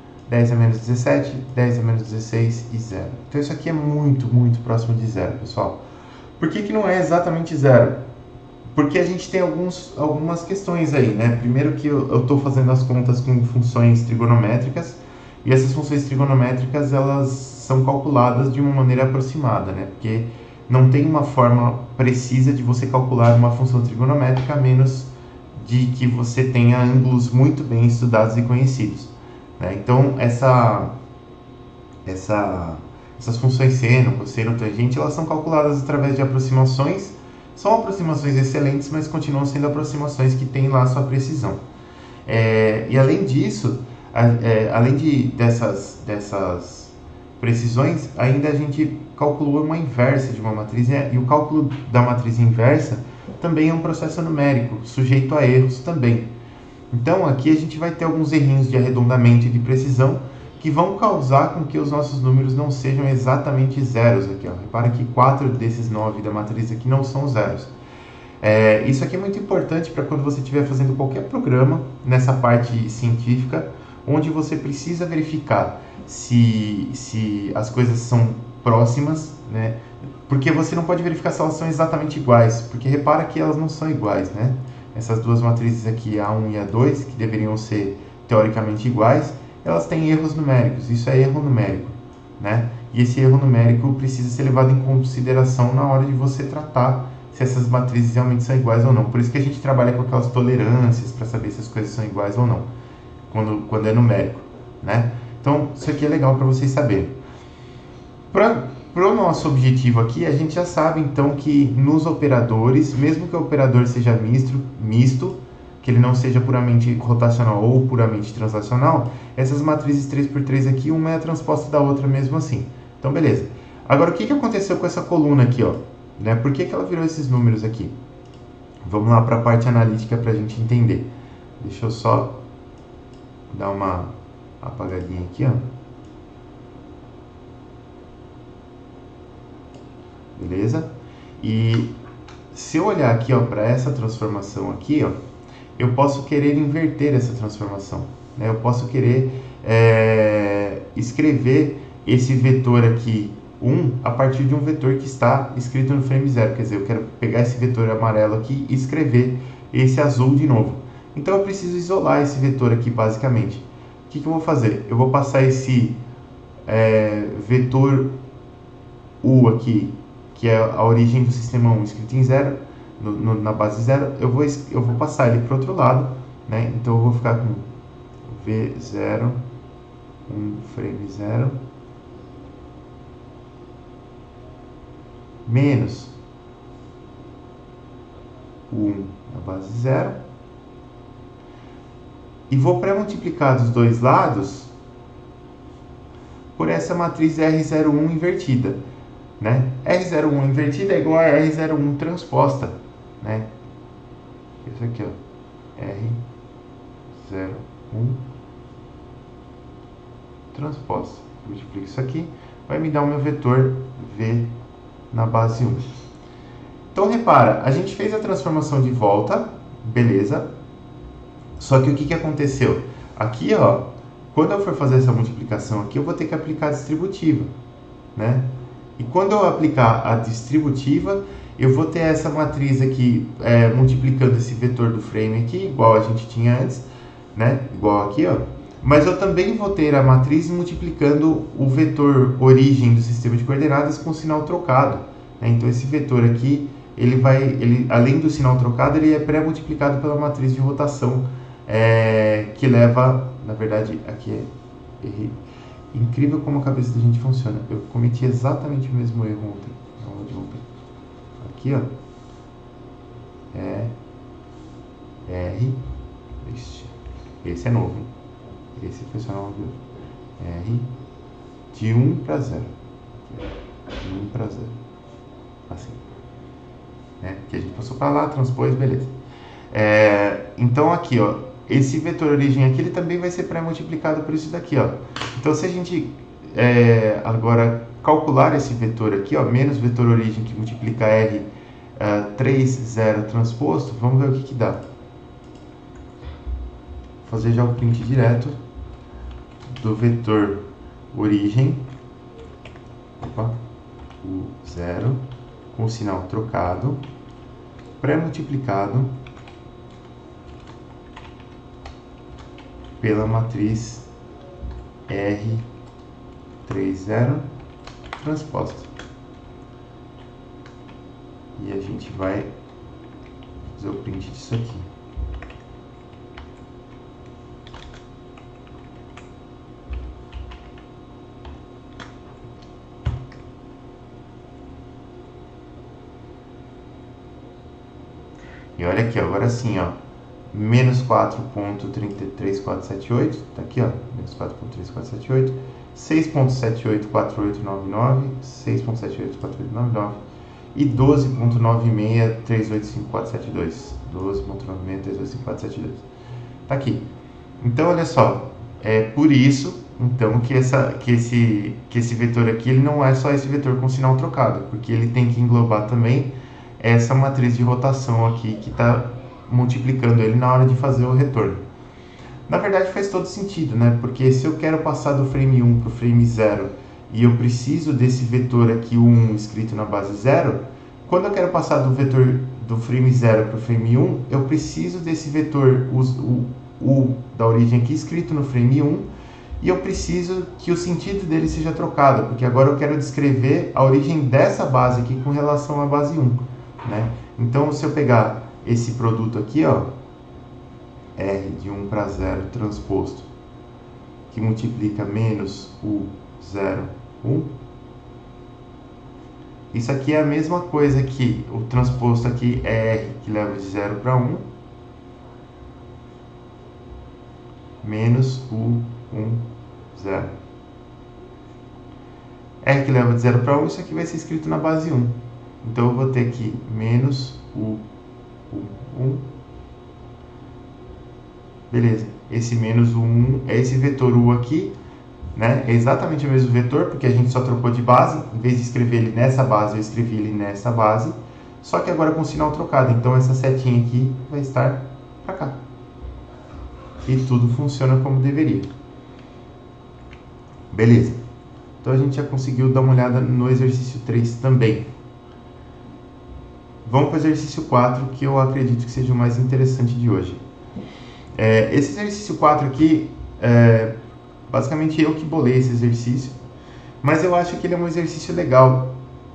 10 a menos 17, 10 a menos 16 e 0. Então isso aqui é muito, muito próximo de 0, pessoal. Por que, que não é exatamente 0? Porque a gente tem alguns, algumas questões aí, né? Primeiro que eu estou fazendo as contas com funções trigonométricas e essas funções trigonométricas elas são calculadas de uma maneira aproximada, né? Porque não tem uma forma precisa de você calcular uma função trigonométrica a menos de que você tenha ângulos muito bem estudados e conhecidos. Né? Então essa, essa, essas funções seno, cosseno, tangente, elas são calculadas através de aproximações são aproximações excelentes, mas continuam sendo aproximações que têm lá sua precisão. É, e além disso, a, é, além de, dessas, dessas precisões, ainda a gente calculou uma inversa de uma matriz, e o cálculo da matriz inversa também é um processo numérico, sujeito a erros também. Então aqui a gente vai ter alguns errinhos de arredondamento e de precisão que vão causar com que os nossos números não sejam exatamente zeros aqui. Ó. Repara que quatro desses nove da matriz aqui não são zeros. É, isso aqui é muito importante para quando você estiver fazendo qualquer programa nessa parte científica, onde você precisa verificar se, se as coisas são próximas, né? Porque você não pode verificar se elas são exatamente iguais, porque repara que elas não são iguais, né? Essas duas matrizes aqui, A1 e A2, que deveriam ser teoricamente iguais, elas têm erros numéricos. Isso é erro numérico, né? E esse erro numérico precisa ser levado em consideração na hora de você tratar se essas matrizes realmente são iguais ou não. Por isso que a gente trabalha com aquelas tolerâncias para saber se as coisas são iguais ou não, quando, quando é numérico, né? Então, isso aqui é legal para vocês saberem. Para o nosso objetivo aqui, a gente já sabe então que nos operadores, mesmo que o operador seja misto, misto que ele não seja puramente rotacional ou puramente translacional, essas matrizes 3x3 aqui, uma é transposta da outra mesmo assim. Então, beleza. Agora, o que, que aconteceu com essa coluna aqui? Ó? Né? Por que, que ela virou esses números aqui? Vamos lá para a parte analítica para a gente entender. Deixa eu só dar uma apagadinha aqui. Ó. Beleza? E se eu olhar aqui para essa transformação aqui, ó, eu posso querer inverter essa transformação. Né? Eu posso querer é, escrever esse vetor aqui 1 a partir de um vetor que está escrito no frame 0. Quer dizer, eu quero pegar esse vetor amarelo aqui e escrever esse azul de novo. Então eu preciso isolar esse vetor aqui basicamente. O que, que eu vou fazer? Eu vou passar esse é, vetor U aqui, que é a origem do sistema 1 escrito em 0, no, no, na base 0, eu vou, eu vou passar ele para o outro lado, né? Então eu vou ficar com V0, 1 frame 0, menos o 1 na base 0, e vou pré-multiplicar dos dois lados por essa matriz R01 invertida. Né? R01 invertida é igual a R01 transposta né? Isso aqui, ó. R01 transposta. Multiplico isso aqui, vai me dar o meu vetor V na base 1. Então, repara, a gente fez a transformação de volta, beleza? Só que o que, que aconteceu? Aqui, ó, quando eu for fazer essa multiplicação aqui, eu vou ter que aplicar a distributiva, né? E quando eu aplicar a distributiva, eu vou ter essa matriz aqui é, multiplicando esse vetor do frame aqui, igual a gente tinha antes, né? Igual aqui, ó. Mas eu também vou ter a matriz multiplicando o vetor origem do sistema de coordenadas com sinal trocado. Né? Então esse vetor aqui, ele vai, ele, além do sinal trocado, ele é pré-multiplicado pela matriz de rotação é, que leva, na verdade, aqui é errei. Incrível como a cabeça da gente funciona. Eu cometi exatamente o mesmo erro ontem, na aula de ontem aqui, ó. É R. Este, esse é novo. Esse foi só novo. R de 1 para 0. De 1 para 0. Assim. Né? Que a gente passou para lá, transpôs, beleza. É, então aqui, ó, esse vetor origem aqui, ele também vai ser pré-multiplicado por isso daqui, ó. Então se a gente é, agora calcular esse vetor aqui, ó, menos vetor origem que multiplica R uh, 3, 0 transposto, vamos ver o que, que dá. Vou fazer já o print direto do vetor origem, opa, o 0, com o sinal trocado, pré-multiplicado pela matriz R30 transposta. E a gente vai fazer o print disso aqui. E olha aqui, agora sim, ó. Menos 4.33478, tá aqui, ó. Menos 4.3478. 6.784899, 6.784899 e 12.96385472. 12.96385472. Tá aqui. Então, olha só, é por isso então que, essa, que, esse, que esse vetor aqui ele não é só esse vetor com sinal trocado, porque ele tem que englobar também essa matriz de rotação aqui que está multiplicando ele na hora de fazer o retorno. Na verdade faz todo sentido, né? Porque se eu quero passar do frame 1 para o frame 0 e eu preciso desse vetor aqui 1 escrito na base 0, quando eu quero passar do vetor do frame 0 para o frame 1, eu preciso desse vetor o, o, da origem aqui escrito no frame 1 e eu preciso que o sentido dele seja trocado, porque agora eu quero descrever a origem dessa base aqui com relação à base 1. Né? Então, se eu pegar esse produto aqui, ó, R de 1 para 0 transposto, que multiplica menos o 0, 1, isso aqui é a mesma coisa que o transposto aqui é R, que leva de 0 para 1, menos o 1 0. R que leva de 0 para 1, isso aqui vai ser escrito na base 1. Então eu vou ter aqui menos o, o 1. Beleza. Esse menos o 1 é esse vetor U aqui. Né? É exatamente o mesmo vetor, porque a gente só trocou de base. Em vez de escrever ele nessa base, eu escrevi ele nessa base. Só que agora com sinal trocado. Então essa setinha aqui vai estar para cá. E tudo funciona como deveria. Beleza. Então a gente já conseguiu dar uma olhada no exercício 3 também. Vamos para o exercício 4, que eu acredito que seja o mais interessante de hoje. É, esse exercício 4 aqui, é, basicamente eu que bolei esse exercício, mas eu acho que ele é um exercício legal.